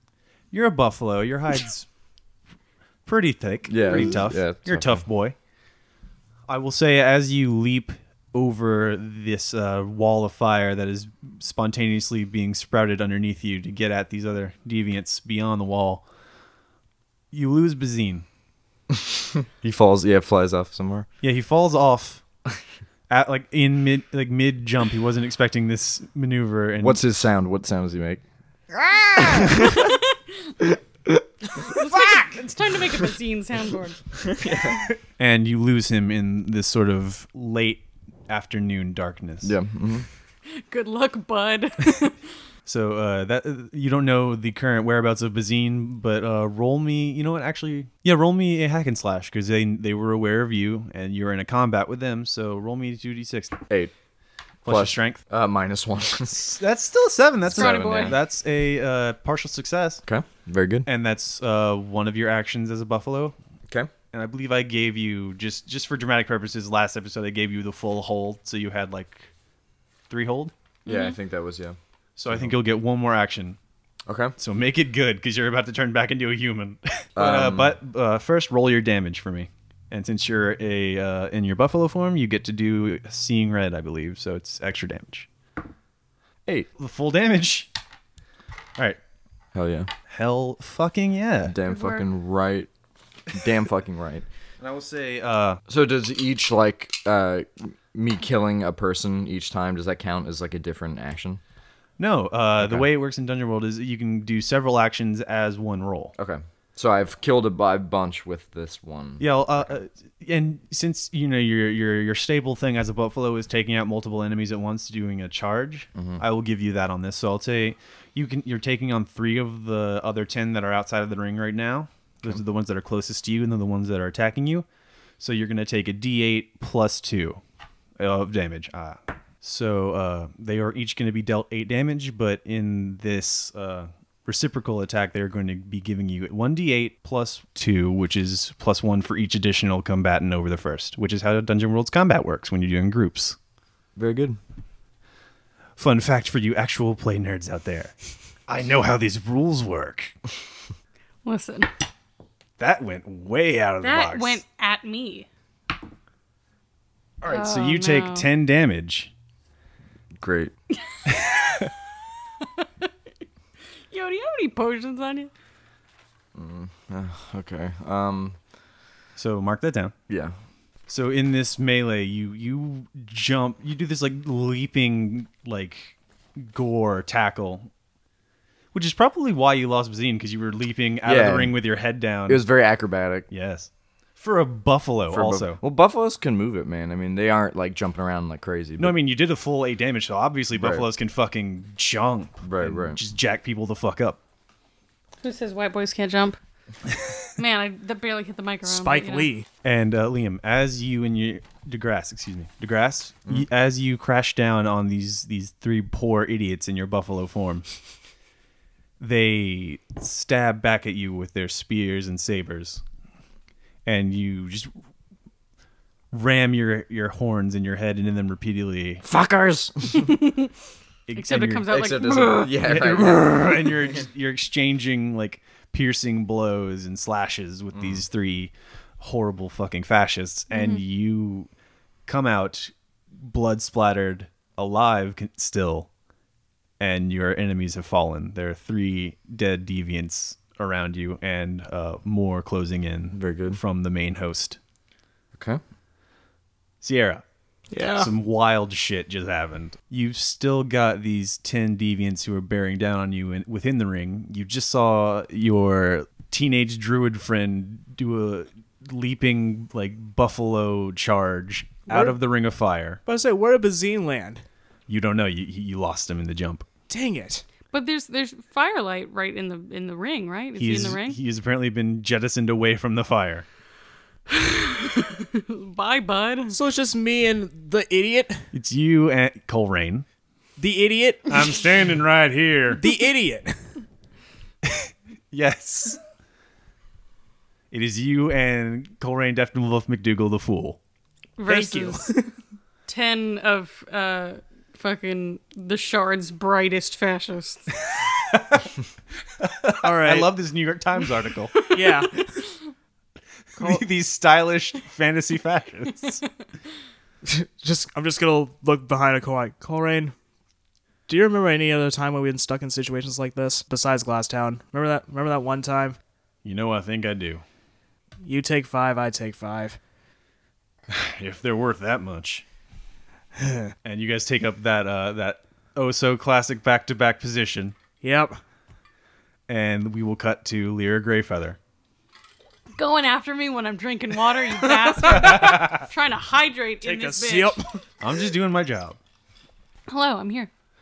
You're a buffalo. Your hide's pretty thick. Yeah, Pretty it's- tough. yeah, it's You're a tough boy. I will say, as you leap over this uh, wall of fire that is spontaneously being sprouted underneath you to get at these other deviants beyond the wall, you lose Bazine. he falls. Yeah, flies off somewhere. Yeah, he falls off. At like in mid like mid jump, he wasn't expecting this maneuver. And What's his sound? What sound does he make? It's time to make up a scene soundboard. and you lose him in this sort of late afternoon darkness. Yeah. hmm Good luck, bud. So uh, that you don't know the current whereabouts of Bazine, but uh, roll me. You know what? Actually, yeah, roll me a hack and slash because they they were aware of you and you're in a combat with them. So roll me two d six plus, Eight. your Plus. strength. Uh, minus one. That's still a seven. That's Scrawny a, boy. That's a uh, partial success, okay. Very good. and that's uh, one of your actions as a buffalo. Okay. And I believe I gave you just just for dramatic purposes. Last episode, I gave you the full hold, so you had like three hold. Yeah, I think that was yeah. So I think you'll get one more action. Okay. So make it good because you're about to turn back into a human. but uh, but uh, first, roll your damage for me. And since you're a uh, in your buffalo form, you get to do seeing red, I believe. So it's extra damage. Eight. The full damage. All right. Hell yeah. Hell fucking yeah. Damn Good work. fucking right. Damn fucking right. And I will say, uh, So does each like uh me killing a person each time does that count as like a different action? no. Uh, The way it works in Dungeon World is you can do several actions as one roll. Okay. So I've killed a bu- bunch with this one. Yeah, well, uh, uh, and since you know your your your staple thing as a buffalo is taking out multiple enemies at once, doing a charge, I will give you that on this. So I'll say you can you're taking on three of the other ten that are outside of the ring right now. Those are the ones that are closest to you, and they're the ones that are attacking you. So you're gonna take a D8 plus two of damage. Ah. So uh, they are each going to be dealt eight damage, but in this uh, reciprocal attack, they're going to be giving you one d8 plus two, which is plus one for each additional combatant over the first, which is how Dungeon World's combat works when you're doing groups. Very good. Fun fact for you actual play nerds out there: I know how these rules work. Listen, That went way out of the that box. went at me. All right, so Oh, you take no. ten damage. Great. Yo, do you have any potions on you? Okay. Um So mark that down. yeah. So in this melee, you you jump, you do this like leaping like gore tackle, which is probably why you lost Bazine because you were leaping out of Yeah. the ring with your head down. It was very acrobatic. yes, for a buffalo for bu- also. well, buffaloes can move it, man. I mean, they aren't like jumping around like crazy. no, I but- mean you did a full eight damage, so obviously Right. buffaloes can fucking jump, Right, and right. just jack people the fuck up. Who says white boys can't jump? Man, I that barely hit the microphone. but, Spike you know. Lee. And uh, Liam, as you and your DeGrasse, excuse me, DeGrasse, y- as you crash down on these these three poor idiots in your buffalo form, they stab back at you with their spears and sabers, and you just ram your your horns in your head and in them repeatedly. fuckers. Except it comes out like Except it's like, yeah, right. and you're you're exchanging like piercing blows and slashes Mm-hmm. with these three horrible fucking fascists, and you come out blood splattered, alive con- still, and your enemies have fallen. There are three dead deviants around you, and uh, more closing in. Very good. from the main host, Okay. Sierra Yeah. some wild shit just happened. You've still got these 10 deviants who are bearing down on you in, within the ring. You just saw your teenage druid friend do a leaping, like, buffalo charge out of the ring of fire. But I say, where did Bazine land? You don't know. You you lost him in the jump. Dang it. But there's there's firelight right in the in the ring, right? Is He's he in the ring? he's apparently been jettisoned away from the fire. Bye, bud. So it's just me and the idiot. It's you and Colrain. The idiot. I'm standing right here. The idiot. Yes. It is you and Colrain Wolf McDougal the Fool. Thank you. Versus ten of uh fucking the shard's brightest fascists. All right. I love this New York Times article. Yeah. These stylish fantasy fashions. just I'm just gonna look behind a Kawhi. Colrain, do you remember any other time when we've been stuck in situations like this besides Glasstown? Remember that? Remember that one time? You know, I think I do. You take five, I take five. If they're worth that much. and you guys take up that uh, that oh so classic back to back position, Yep. and we will cut to Lyra Greyfeather. Going after me when I'm drinking water, you bastard. Trying to hydrate in Take a this bitch. sip. I'm just doing my job. Hello, I'm here.